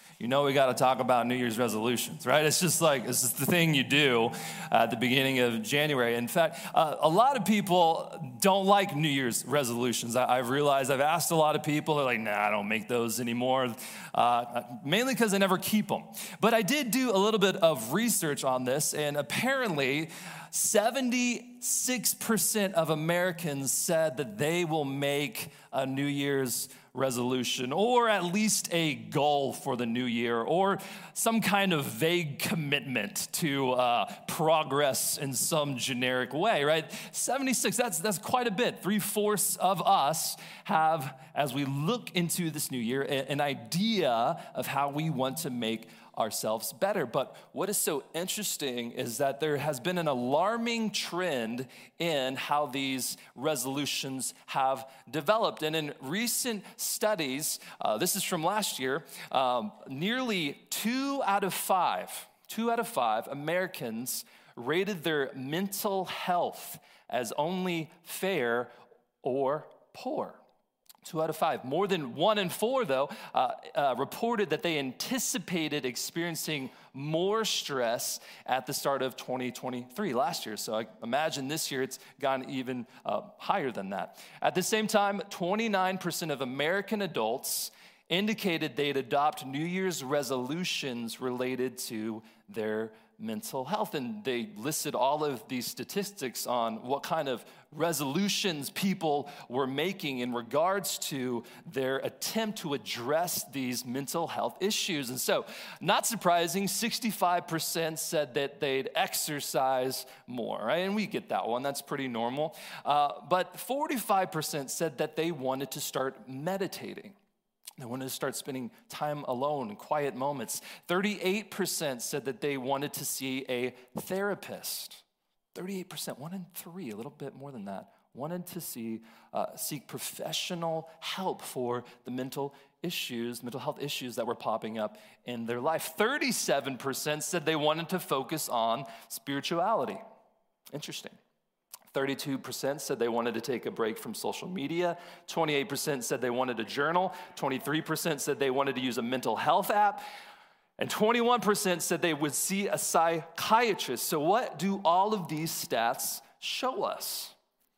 you know we got to talk about New Year's resolutions, right? It's just like, it's the thing you do at the beginning of January. In fact, uh, a lot of people don't like New Year's resolutions. I, have realized I've asked a lot of people, they're like, nah, I don't make those anymore, uh, mainly because I never keep them. But I did do a little bit of research on this, and apparently, 76% of Americans said that they will make a New Year's resolution or at least a goal for the new year or some kind of vague commitment to uh, progress in some generic way, right? 76, that's, that's quite a bit. Three fourths of us have, as we look into this new year, an idea of how we want to make ourselves better. But what is so interesting is that there has been an alarming trend in how these resolutions have developed. And in recent studies, uh, this is from last year, um, nearly two out of five, two out of five Americans rated their mental health as only fair or poor. Two out of five. More than one in four, though, uh, uh, reported that they anticipated experiencing more stress at the start of 2023 last year. So I imagine this year it's gone even uh, higher than that. At the same time, 29% of American adults indicated they'd adopt New Year's resolutions related to their mental health. And they listed all of these statistics on what kind of resolutions people were making in regards to their attempt to address these mental health issues. And so, not surprising, 65% said that they'd exercise more, right? And we get that one, that's pretty normal. Uh, but 45% said that they wanted to start meditating. They wanted to start spending time alone, quiet moments. 38% said that they wanted to see a therapist. 38%, one in three, a little bit more than that, wanted to see, uh, seek professional help for the mental issues, mental health issues that were popping up in their life. 37% said they wanted to focus on spirituality. Interesting. 32% said they wanted to take a break from social media. 28% said they wanted a journal. 23% said they wanted to use a mental health app. And 21% said they would see a psychiatrist. So, what do all of these stats show us?